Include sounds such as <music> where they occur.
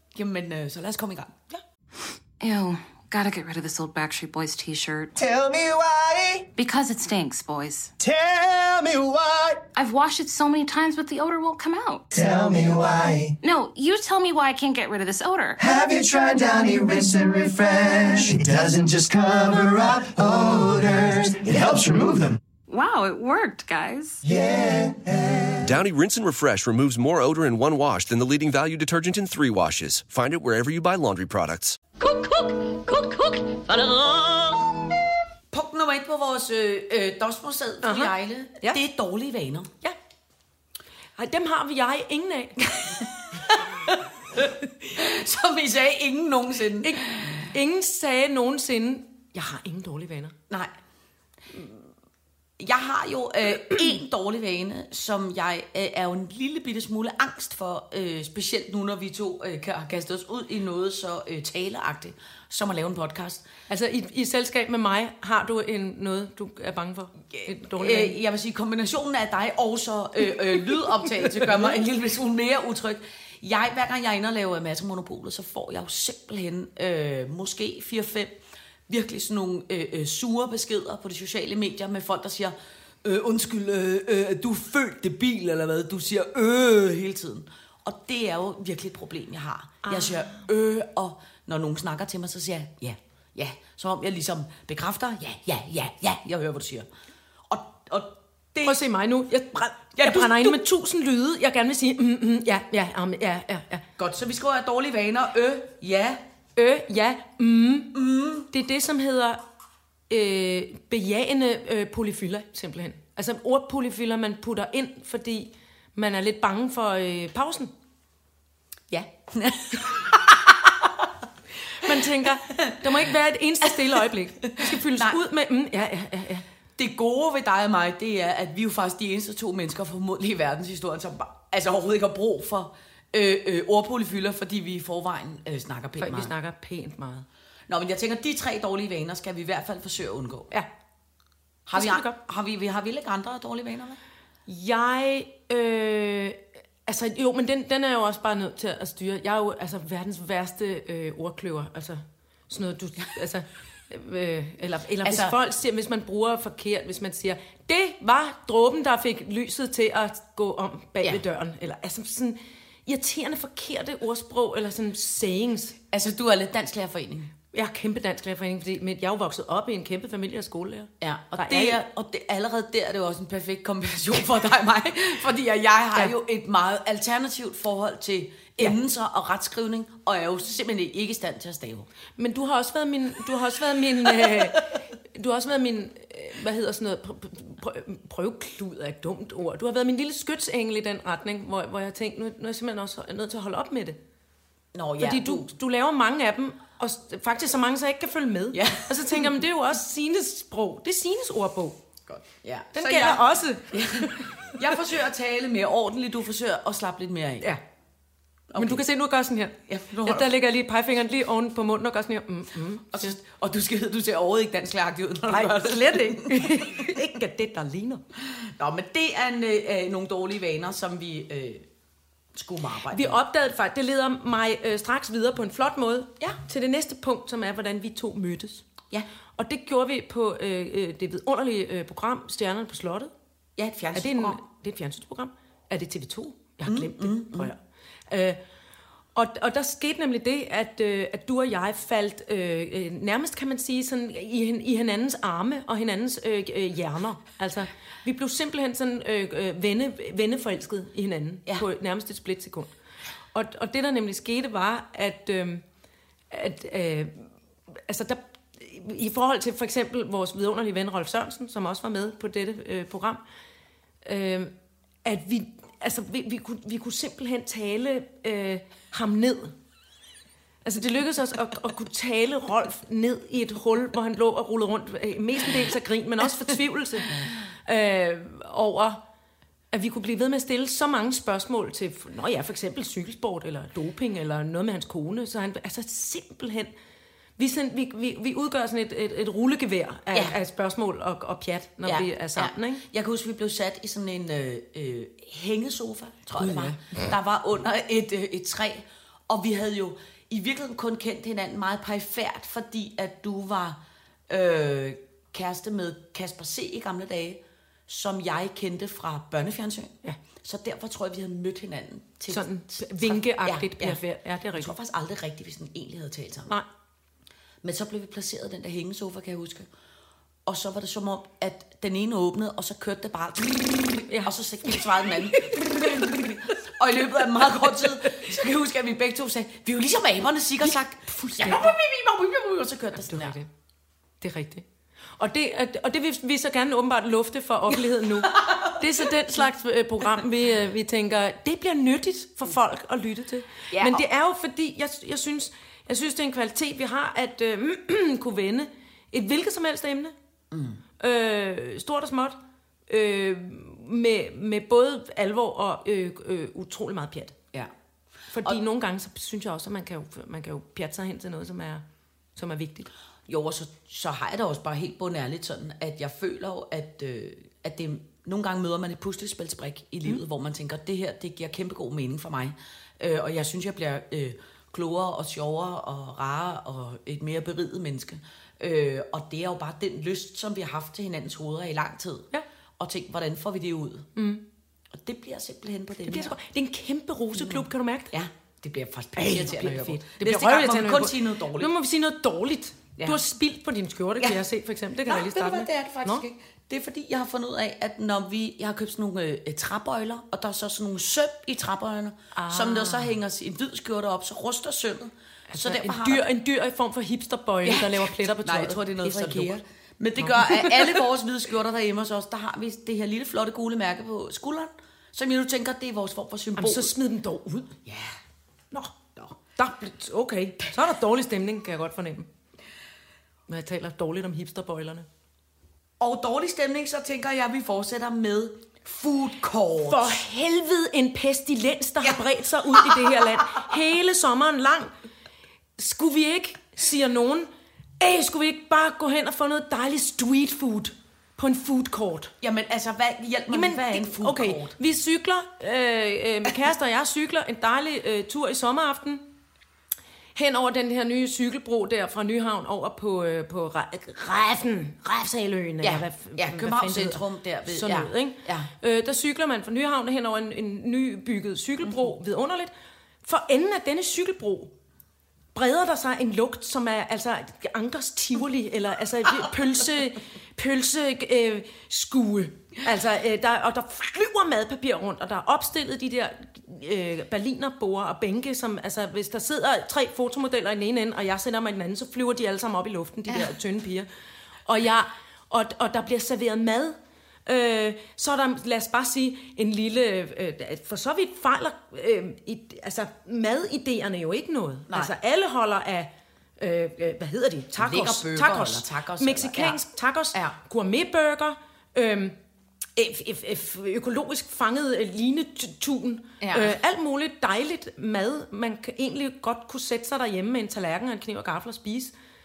Jamen, øh, så lad os komme i gang. Ja. Ew, gotta get rid of this old Backstreet Boys t shirt. Tell me why. Because it stinks, boys. Tell me why. I've washed it so many times, but the odor won't come out. Tell me why. No, you tell me why I can't get rid of this odor. Have you tried Downy Rinse and Refresh? It doesn't just cover up odors, it helps remove them. Wow, it worked, guys. Yeah. Downy Rinse and Refresh removes more odor in one wash than the leading value detergent in three washes. Find it wherever you buy laundry products. Cook, cook, kuk, kuk. Fadadada. Punkt nummer et på vores øh, øh, dosmosæd for Aha. Jejle, Ja. det er dårlige vaner. Ja. Ej, dem har vi jeg ingen af. <laughs> Som vi sagde, ingen nogensinde. Ingen, ingen sagde nogensinde, jeg har ingen dårlige vaner. Nej. Jeg har jo øh, <clears throat> en dårlig vane, som jeg øh, er jo en lille bitte smule angst for, øh, specielt nu, når vi to øh, kan- har kastet os ud i noget så øh, taleagtigt, som at lave en podcast. Altså, i, i selskab med mig, har du en, noget, du er bange for? En dårlig vane? Øh, jeg vil sige, kombinationen af dig og så øh, øh, lydoptagelse gør mig en lille smule mere utryg. Jeg, hver gang jeg er inde og laver Mads Monopolet, så får jeg jo simpelthen øh, måske 4-5 virkelig sådan nogle øh, øh, sure beskeder på de sociale medier med folk, der siger, øh, undskyld, øh, øh, du er født debil, eller hvad? Du siger øh hele tiden. Og det er jo virkelig et problem, jeg har. Jeg siger øh, og når nogen snakker til mig, så siger jeg ja, ja. Som om jeg ligesom bekræfter, ja, ja, ja, ja, jeg hører, hvad du siger. Og, og det... Prøv at se mig nu. Jeg, brænd, Ja, jeg du- brænder ind du- med tusind lyde, jeg gerne vil sige, mm, mm, ja, ja, um, ja, ja, ja. Godt, så vi skriver dårlige vaner. Ø, ja. Øh, ja, mm, mm. Det er det, som hedder øh, bejagende øh, polyfyller, simpelthen. Altså ordpolyfyller, man putter ind, fordi man er lidt bange for øh, pausen. Ja. <laughs> Man tænker, der må ikke være et eneste stille øjeblik. Det skal fyldes Nej. ud med, mm, ja, ja, ja, ja. Det gode ved dig og mig, det er, at vi er jo faktisk de eneste to mennesker formodentlig i verdenshistorien, som altså overhovedet ikke har brug for øh, øh, ordpolyfylder, fordi vi i forvejen øh, snakker pænt For vi meget. snakker pænt meget. Nå, men jeg tænker, de tre dårlige vaner skal vi i hvert fald forsøge at undgå. Ja. Har, vi, vi har, vi, vi, har vi ikke andre dårlige vaner med? Jeg, øh, altså jo, men den, den er jo også bare nødt til at styre. Jeg er jo altså verdens værste øh, ordkløver. Altså sådan noget, du, <laughs> altså, øh, eller, eller Altså- hvis folk siger, hvis man bruger forkert, hvis man siger, det var dråben, der fik lyset til at gå om bag Ja. ved døren. Eller altså sådan irriterende forkerte ordsprog, eller sådan sayings. Altså, du er lidt dansk lærerforening. Jeg er kæmpe dansk lærerforening, fordi men jeg er jo vokset op i en kæmpe familie af skolelærer. Ja, og, Der det er- er, og det, allerede der er det jo også en perfekt kombination for dig og mig. <laughs> Fordi jeg har Ja. ja. jo et meget alternativt forhold til endelser og retskrivning, og er jo simpelthen ikke i stand til at stave. Men du har også været min, du har også været min, <laughs> øh, du har også været min, øh, hvad hedder sådan noget, pr- pr- pr- prøveklud er et dumt ord. Du har været min lille skytsengel i den retning, hvor, hvor jeg tænkte, nu, nu er jeg simpelthen også nødt til at holde op med det. Nå, Fordi du, du laver mange af dem, og faktisk så mange, så jeg ikke kan følge med. Ja. <laughs> Og så tænker jeg, men det er jo også Sines sprog. Det er Sines ordbog. Godt. Ja. Den Så gælder jeg, også. <laughs> jeg forsøger at tale mere ordentligt, du forsøger at slappe lidt mere af. Ja. Okay. Men du kan se, nu gør sådan her. Ja, nu ja, der du. jeg lige pegefingeren lige oven på munden og gør sådan her. Mm, mm. Og, så, og du, skal, du ser overhovedet ikke dansk læragtig ud, når du Nej, gør det. slet ikke. <laughs> ikke det, der ligner. Nå, men det er en, øh, nogle dårlige vaner, som vi øh, skulle arbejde Vi med. opdagede faktisk, det leder mig øh, straks videre på en flot måde Ja. til det næste punkt, som er, hvordan vi to mødtes. Ja. Og det gjorde vi på øh, øh, det vidunderlige øh, program, Stjernerne på Slottet. Ja, et Er det, en, fjernsynsprogram. det er et fjernsynsprogram? Er det TV2? Jeg har glemt det. At høre. Øh, og, og der skete nemlig det, at, øh, at du og jeg faldt øh, øh, nærmest, kan man sige, sådan i, i hinandens arme og hinandens øh, øh, hjerner. Altså, vi blev simpelthen sådan øh, øh, venne, venneforelsket i hinanden Ja. på nærmest et splitsekund. Og, og det, der nemlig skete, var, at, øh, at øh, altså der, i forhold til for eksempel vores vidunderlige ven Rolf Sørensen, som også var med på dette øh, program, øh, at vi, altså, vi, vi, kunne, vi kunne simpelthen tale øh, ham ned. Altså det lykkedes os at, at kunne tale Rolf ned i et hul, hvor han lå og rullede rundt, øh, mestendels af grin, men også fortvivlelse øh, over, at vi kunne blive ved med at stille så mange spørgsmål til, nå ja, for eksempel cykelsport, eller doping, eller noget med hans kone, så han, altså simpelthen, vi, sådan, vi, vi, vi udgør sådan et, et, et rullegevær af, Ja. ja. af spørgsmål og, og pjat, når ja. vi er sammen, ja. ikke? Jeg kan huske, vi blev sat i sådan en øh, øh, hængesofa, tror jeg det var. Der var under et, øh, et træ, og vi havde jo i virkeligheden kun kendt hinanden meget perifært, fordi at du var øh, kæreste med Kasper C. i gamle dage, som jeg kendte fra børnefjernsyn. Ja. Så derfor tror jeg, vi havde mødt hinanden. Til, Sådan vinkeagtigt perifært. Ja, det er Jeg rigtigt. tror faktisk aldrig rigtigt, vi sådan egentlig havde talt sammen. Nej. Men så blev vi placeret den der hængesofa, kan jeg huske. Og så var det som om, at den ene åbnede, og så kørte det bare... Ja. Og så svarede den anden. og i løbet af meget kort tid, så kan jeg huske, at vi begge to sagde, vi er jo ligesom aberne, sikkert sagt. Fuldstændig. Og så kørte der Det sådan er rigtigt. Det er rigtigt. Og det, og det vil vi så gerne åbenbart lufte for offentligheden nu. Det er så den slags øh, program, vi, øh, vi tænker, det bliver nyttigt for folk at lytte til. Ja, Men det er jo fordi, jeg, jeg, synes, jeg synes, det er en kvalitet, vi har, at øh, <clears throat> kunne vende et hvilket som helst emne. Mm. Øh, stort og småt. Øh, med, med både alvor og øh, øh, utrolig meget pjat. Ja. Fordi og, nogle gange, så synes jeg også, at man kan jo, man kan jo pjatte sig hen til noget, som er, som er vigtigt. Jo, og så, så har jeg da også bare helt bundærligt sådan, at jeg føler jo, at, øh, at det, nogle gange møder man et puslespilsbrik i livet, mm. hvor man tænker, det her, det giver kæmpe god mening for mig. Øh, og jeg synes, jeg bliver øh, klogere og sjovere og rarere og et mere beriget menneske. Øh, og det er jo bare den lyst, som vi har haft til hinandens hoveder i lang tid. Ja. Og tænkt, hvordan får vi det ud? Mm. Og det bliver simpelthen på den Det, bliver her. så det er en kæmpe roseklub, kan du mærke det? Ja, det bliver faktisk irriterende at bliver høre det fedt. Det Næste bliver gang må vi kun sige noget dårligt. Nu må vi sige noget dårligt. Ja. Ja. Du har spildt på din skjorte, Ja. kan jeg se for eksempel. Det kan Nå, jeg lige starte med. det er det faktisk Nå. ikke. Det er fordi, jeg har fundet ud af, at når vi... Jeg har købt sådan nogle øh, træbøjler, og der er så sådan nogle søm i træbøjlerne, ah. som når så hænger en hvid skjorte op, så ruster sømmet. Altså, så en, har dyr, en dyr i form for hipsterbøjle, ja. der laver pletter på tøjet. Nej, jeg tror, det er noget fra IKEA. Men det gør, at alle <laughs> vores hvide skjorter derhjemme hos os, der har vi det her lille flotte gule mærke på skulderen, som jeg nu tænker, det er vores form for symbol. Jamen, så smid dem dog ud. Ja. Nå, Nå. Der, okay. Så er der dårlig stemning, kan jeg godt fornemme. Når jeg taler dårligt om hipsterbøjlerne. Og dårlig stemning, så tænker jeg, at vi fortsætter med Food court. For helvede en pestilens, der ja. har bredt sig ud i det her land. Hele sommeren lang. Skulle vi ikke, siger nogen, Æh, skulle vi ikke bare gå hen og få noget dejligt street food på en food court? Jamen, altså, hvad, hjælp mig, hvad er en food okay, court? vi cykler, øh, øh, min kæreste og jeg cykler en dejlig øh, tur i sommeraften, hen over den her nye cykelbro der fra Nyhavn over på, øh, på Reffen, Refsaløen. Ja, eller hvad, ja, hedder. centrum der ved- Sådan ja, noget, ikke? ja. Øh, der cykler man fra Nyhavn hen over en, en nybygget cykelbro, Mhm. mm-hmm. vidunderligt. For enden af denne cykelbro, breder der sig en lugt, som er altså Ankers Tivoli, eller altså <laughs> pølse, pølse øh. Altså, øh, der, og der flyver madpapir rundt, og der er opstillet de der øh, berlinerbord og bænke, som, altså, hvis der sidder tre fotomodeller i den ene ende, og jeg sætter mig i den anden, så flyver de alle sammen op i luften, de ja. der tynde piger. Og, jeg, og, og der bliver serveret mad, Øh, så er der, lad os bare sige, en lille... Øh, for så vidt fejler øh, i, altså, madidéerne jo ikke noget. Nej. Altså, alle holder af... Øh, øh, hvad hedder de? Tacos. Tacos. eller tacos, Mexicansk eller- tacos. Ja. Gourmetburger. Øh, ø- ø- ø- økologisk fanget øh, linetun. Ja. Øh, alt muligt dejligt mad, man kan egentlig godt kunne sætte sig derhjemme med en tallerken og en kniv og gaffel og spise.